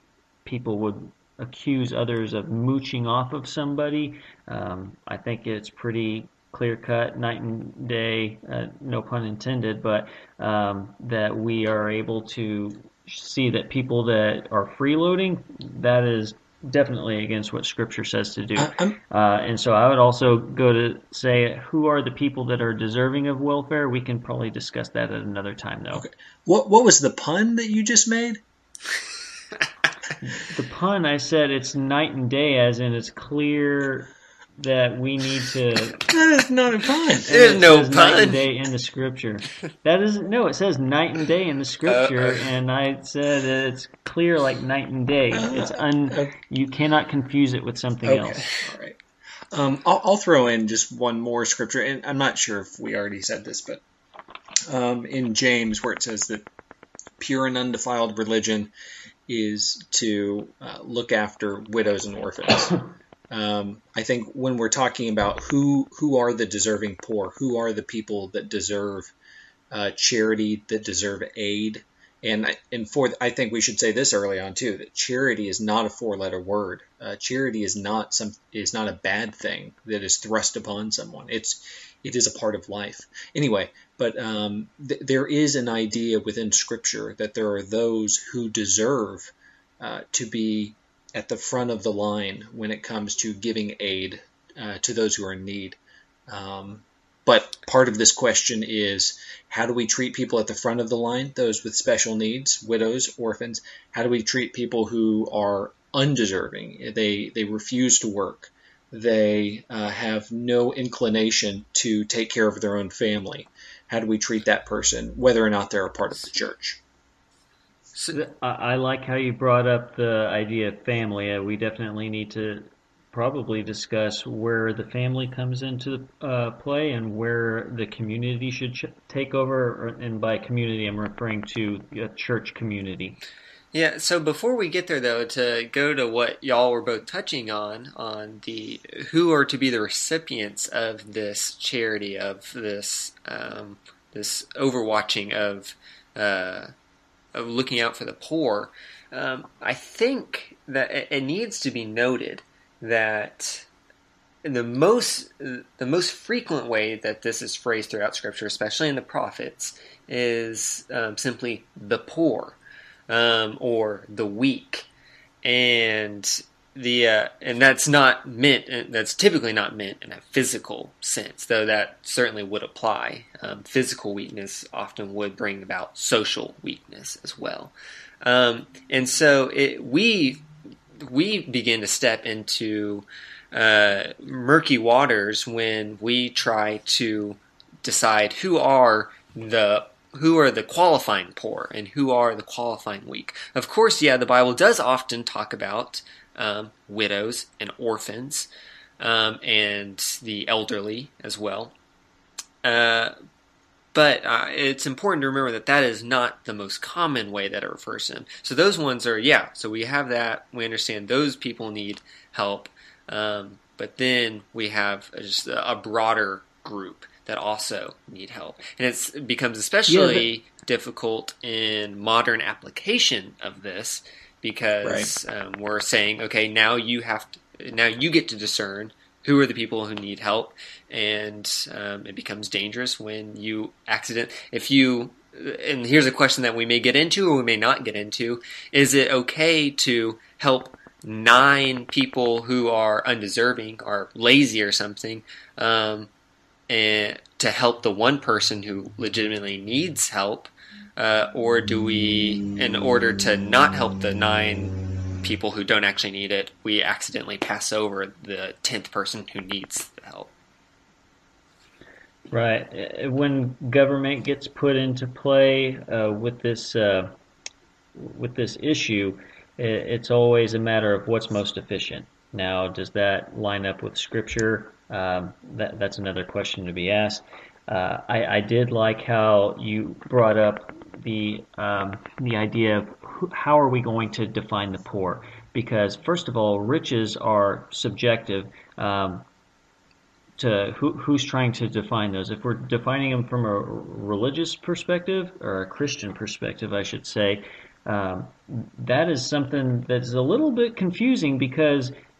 people would accuse others of mooching off of somebody. Um, I think it's pretty clear cut, night and day, uh, no pun intended, but um, that we are able to see that people that are freeloading, that is definitely against what Scripture says to do. Uh, and so I would also go to say, who are the people that are deserving of welfare? We can probably discuss that at another time, though. Okay. What What was the pun that you just made? the pun I said it's night and day, as in it's clear that we need to. that is not a pun. There's no pun. Night and day in the scripture. That is no. It says night and day in the scripture, uh, uh, and I said it's clear like night and day. Uh, it's un. Uh, you cannot confuse it with something okay. else. All right. Um, I'll, I'll, throw in just one more scripture, and I'm not sure if we already said this, but um, in James, where it says that pure and undefiled religion is to uh, look after widows and orphans. Um, I think when we're talking about who who are the deserving poor, who are the people that deserve uh, charity, that deserve aid, and and for I think we should say this early on too that charity is not a four letter word. Uh, charity is not some is not a bad thing that is thrust upon someone. It's it is a part of life. Anyway, but um, th- there is an idea within Scripture that there are those who deserve uh, to be at the front of the line when it comes to giving aid uh, to those who are in need. Um, but part of this question is how do we treat people at the front of the line, those with special needs, widows, orphans? How do we treat people who are undeserving? They they refuse to work. They uh, have no inclination to take care of their own family. How do we treat that person, whether or not they're a part of the church? So, I like how you brought up the idea of family. Uh, we definitely need to probably discuss where the family comes into uh, play and where the community should ch- take over. And by community, I'm referring to a church community. Yeah, so before we get there though, to go to what y'all were both touching on, on the who are to be the recipients of this charity, of this um, this overwatching of uh, of looking out for the poor, um, I think that it needs to be noted that the most the most frequent way that this is phrased throughout Scripture, especially in the prophets, is um, simply the poor um, or the weak, and the uh, and that's not meant. That's typically not meant in a physical sense, though that certainly would apply. Um, physical weakness often would bring about social weakness as well, um, and so it, we we begin to step into uh, murky waters when we try to decide who are the who are the qualifying poor and who are the qualifying weak. Of course, yeah, the Bible does often talk about um, widows and orphans um, and the elderly as well. Uh, but uh, it's important to remember that that is not the most common way that it refers to them. So those ones are, yeah, so we have that. We understand those people need help. Um, but then we have just a, a broader group that also need help. And it becomes especially yeah, but... difficult in modern application of this because right. um, we're saying, okay, now you have to, now you get to discern who are the people who need help, and um, it becomes dangerous when you accident if you. And here's a question that we may get into or we may not get into: Is it okay to help nine people who are undeserving or lazy or something? Um, and to help the one person who legitimately needs help, uh, or do we, in order to not help the nine people who don't actually need it, we accidentally pass over the tenth person who needs the help? Right. Uh, when government gets put into play uh, with this uh, with this issue, it's always a matter of what's most efficient. Now, does that line up with Scripture? Um, that, that's another question to be asked. Uh, I, I, did like how you brought up the um, the idea of who, how are we going to define the poor? Because first of all, riches are subjective. Um, to who, who's trying to define those? If we're defining them from a religious perspective or a Christian perspective, I should say, um, that is something that's a little bit confusing because